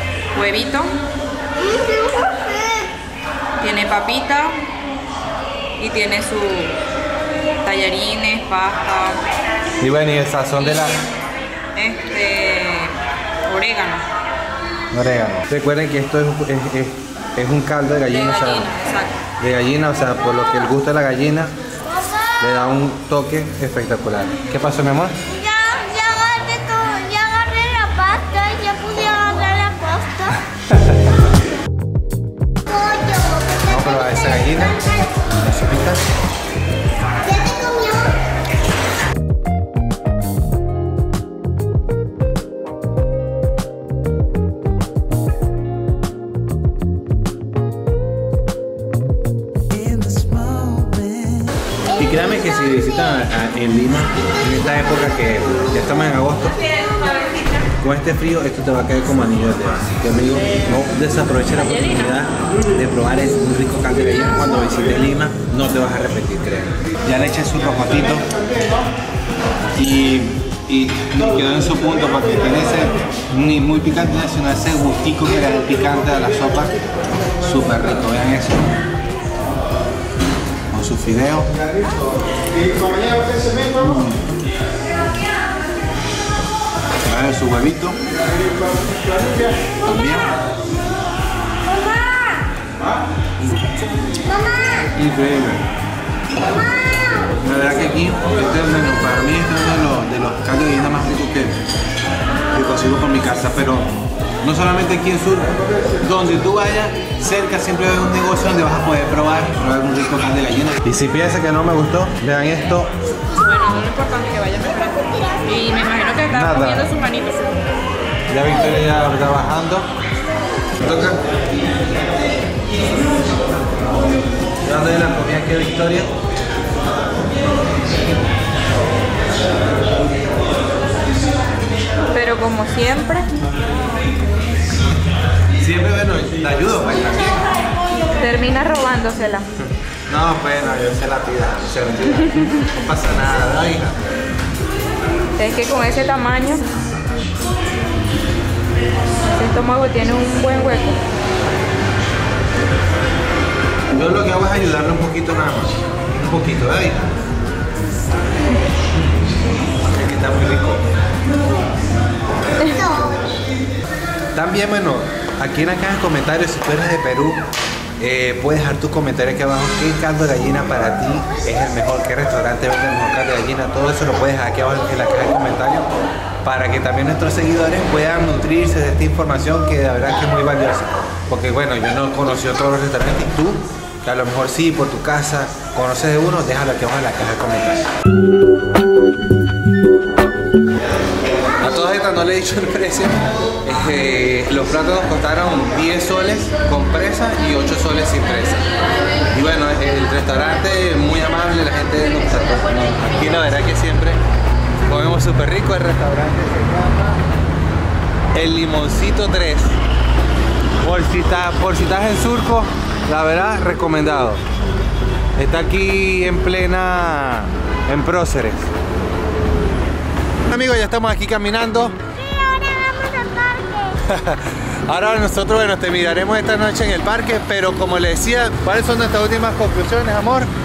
huevito, tiene papita y tiene su tallarines, pasta, Y bueno, y el sazón de la este orégano. orégano. Recuerden que esto es, es- es- es un caldo de De gallina, o sea, gallina, exacto. de gallina, o sea, por lo que el gusto de la gallina le da un toque espectacular. ¿Qué pasó, mi amor? Ya, ya agarré todo, ya agarré la pasta, ya pude agarrar la pasta. Pollo. Vamos a probar esa gallina, la sopita. En Lima, en esta época que ya estamos en agosto, con este frío esto te va a caer como anillo de dedo. Así que amigo, no desaproveche la oportunidad de probar el un rico caldo de cuando visites Lima, no te vas a repetir, créeme. Ya le eché su rojotito y, y quedó en su punto porque tiene ese muy, muy picante nacional, ese gustico que le da el picante a la sopa, súper rico, vean eso. Con su fideo. A ver su huevito. También. Increíble. La verdad que aquí, este es. Para mí este es uno de los, de los caldos de más ricos que, que consigo por mi casa. Pero no solamente aquí en Sur, donde tú vayas, cerca siempre hay un negocio donde vas a poder probar, probar un rico caldo de gallina. Y si piensa que no me gustó, vean esto. Bueno, no lo importante que vaya mejorando. Y me imagino que está Nada. comiendo sus manitos. Ya Victoria ya está bajando. Toca. Ya doy la comida aquí a Victoria. Pero como siempre, Bueno, te ayudo, pues termina robándosela. No, pues no, yo se la tira, se la tira. No pasa nada, ¿no, hija? Es que con ese tamaño, ese estómago tiene un buen hueco. Yo lo que hago es ayudarle un poquito nada más. Un poquito, ¿eh, hija? Es que está muy rico. También, bueno, aquí en la caja de comentarios, si tú eres de Perú, eh, puedes dejar tu comentario aquí abajo. ¿Qué caldo de gallina para ti es el mejor? ¿Qué restaurante vende el mejor caldo de gallina? Todo eso lo puedes dejar aquí abajo en la caja de comentarios para que también nuestros seguidores puedan nutrirse de esta información que la verdad que es muy valiosa. Porque bueno, yo no conocí todos los restaurantes y tú, que a lo mejor sí, por tu casa, conoces de uno, déjalo aquí abajo en la caja de comentarios. He dicho el precio. Eh, los platos costaron 10 soles con presa y 8 soles sin presa. Y bueno, el restaurante es muy amable, la gente nos trató. no, Aquí la verdad que siempre comemos súper rico. El restaurante se llama El Limoncito 3. Por si, está- por si estás en Surco, la verdad, recomendado. Está aquí en plena, en Próceres. Amigos, ya estamos aquí caminando. Ahora nosotros, bueno, te miraremos esta noche en el parque, pero como le decía, ¿cuáles son nuestras últimas conclusiones, amor?